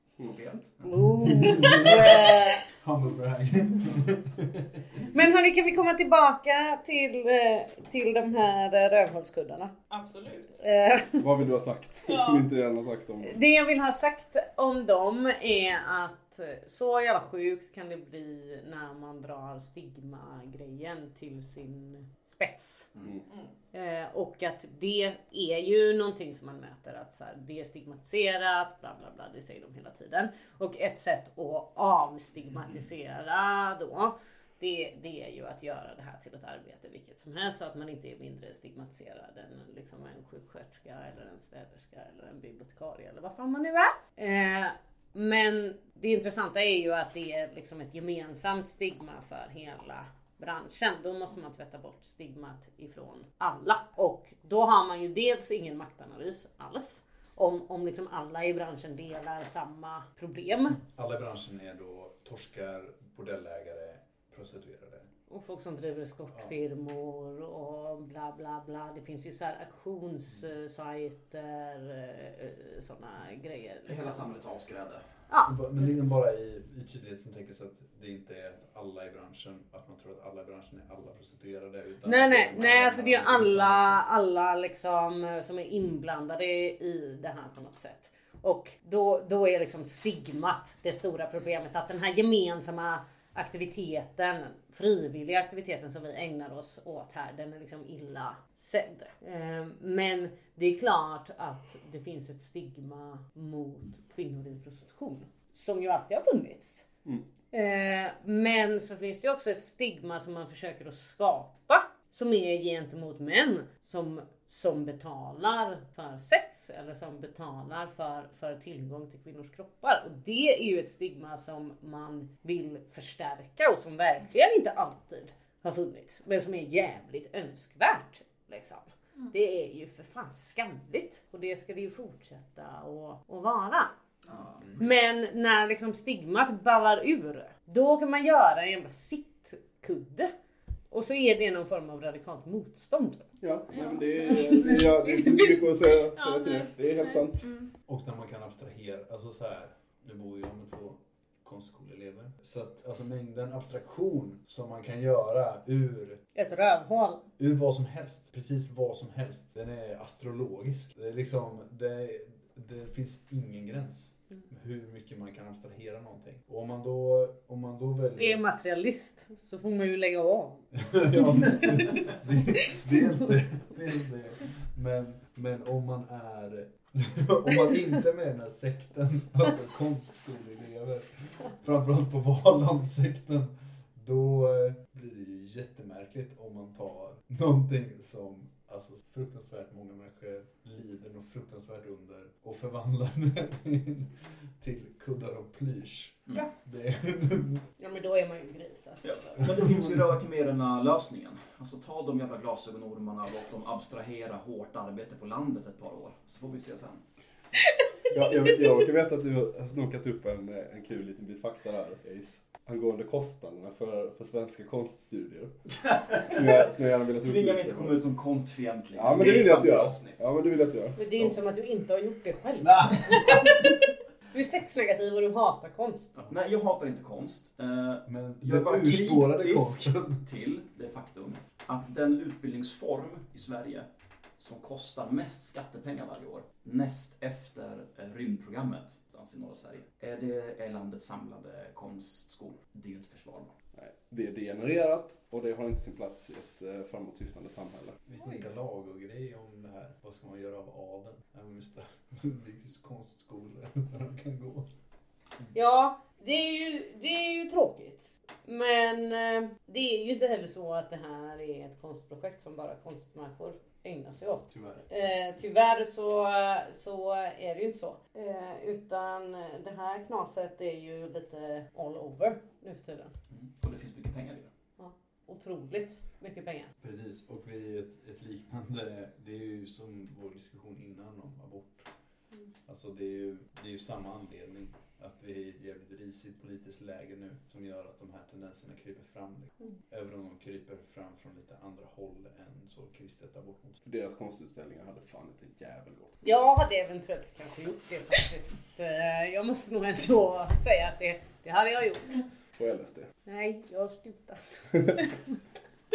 Provet. Oh. Humble brag. Men hörni, kan vi komma tillbaka till, eh, till de här eh, rövhålskuddarna? Absolut. Vad vill du ha sagt? Ja. Som inte redan har sagt om Det jag vill ha sagt om dem är att så jävla sjukt kan det bli när man drar stigma-grejen till sin spets. Mm. Eh, och att det är ju någonting som man möter att så här, det är stigmatiserat, bla bla bla, det säger de hela tiden. Och ett sätt att avstigmatisera då, det, det är ju att göra det här till ett arbete vilket som helst så att man inte är mindre stigmatiserad än liksom en sjuksköterska eller en städerska eller en bibliotekarie eller vad fan man nu är. Eh, men det intressanta är ju att det är liksom ett gemensamt stigma för hela branschen. Då måste man tvätta bort stigmat ifrån alla. Och då har man ju dels ingen maktanalys alls. Om, om liksom alla i branschen delar samma problem. Alla i branschen är då torskar, bordellägare, prostituerade. Och folk som driver eskortfirmor och bla bla bla. Det finns ju så här auktionssajter, sådana grejer. Hela Liksom. samhällets avskräde. Ja, Men det är precis. bara i, i tydlighetens så att det inte är alla i branschen, att man tror att alla i branschen är alla prostituerade. Utan Nej nej, nej alltså det är ju alla, alla liksom eh, som är inblandade i det här på något sätt. Och då, då är liksom stigmat det stora problemet. Att den här gemensamma aktiviteten, frivilliga aktiviteten som vi ägnar oss åt här, den är liksom illa sedd. Eh, Men det är klart att det finns ett stigma mot kvinnor i prostitution. Som ju alltid har funnits. Eh, Men så finns det också ett stigma som man försöker att skapa som är gentemot män som, som betalar för sex eller som betalar för, för tillgång till kvinnors kroppar. Och det är ju ett stigma som man vill förstärka och som verkligen inte alltid har funnits men som är jävligt önskvärt. Liksom. Det är ju för fan skamligt och det ska det ju fortsätta att vara. Ja. Men när liksom stigmat ballar ur, då kan man göra en jävla sittkudde. Och så är det någon form av radikalt motstånd. Ja, men det är, ja, det är inte mycket att säga, säga till det. Det är helt sant. Och där man kan abstrahera, alltså så här, nu bor jag med två konstskoleelever. Så att alltså mängden abstraktion som man kan göra ur, Ett rövhål. ur vad som helst, precis vad som helst, den är astrologisk. Det är liksom, det, det finns ingen gräns. Hur mycket man kan abstrahera någonting. Och om man då, om man då väljer... Är materialist så får man ju lägga av. ja, dels det, dels det. Men, men om man är om man inte är med den här sekten, alltså konstskoleelever, framförallt på Valandsekten, då eh, blir det ju jättemärkligt om man tar någonting som alltså, fruktansvärt många människor lider något fruktansvärt under och förvandlar det till, kuddar och plysch. Ja. Det, Ja men då är man ju gris alltså. Ja. Men det finns ju rövarkimererna lösningen. Alltså ta de jävla glasögonormarna, låt dem abstrahera hårt arbete på landet ett par år. Så får vi se sen. Jag, jag, vet- jag råkar veta att du har snokat upp en, en kul liten bit fakta där, Ace. Angående kostnaderna för, för svenska konststudier. Som jag, som jag gärna vill att du Tvinga mig inte om. komma ut som konstfientlig. Ja men det vill jag att du gör. Ja men det vill jag att du gör. Men det är inte som att du inte har gjort det själv. Nej. Du är sexnegativ och du hatar konst. Ja, Nej, jag hatar inte konst. Eh, Men Jag är bara kritisk konsten. till det faktum att den utbildningsform i Sverige som kostar mest skattepengar varje år, näst efter eh, rymdprogrammet i norra Sverige, är det är landets samlade konstskolor. Det är ju inte försvarbart. Nej, det är degenererat och det har inte sin plats i ett eh, framåtsyftande samhälle. Vi snackar lag och grej om det här. Vad ska man göra av adeln? Ja, just det. Finns konstskolor där de kan gå. Ja, det är ju, det är ju tråkigt. Men eh, det är ju inte heller så att det här är ett konstprojekt som bara konstmänniskor ägnar sig åt. Tyvärr. Eh, tyvärr så, så är det ju inte så. Eh, utan det här knaset är ju lite all over nu för tiden. Mm. Och det finns mycket pengar i det. Otroligt mycket pengar. Precis, och vi ett, ett liknande, det är ju som vår diskussion innan om abort. Mm. Alltså det är ju, det är ju samma anledning Att vi är i ett jävligt risigt politiskt läge nu som gör att de här tendenserna kryper fram. Mm. Även om de kryper fram från lite andra håll än så kristet abortmotstånd. För deras konstutställningar hade fan inte jävel gått. Jag hade eventuellt kanske gjort det faktiskt. Eh, Jag måste nog ändå säga att det, det hade jag gjort. På LSD. Nej, jag har slutat.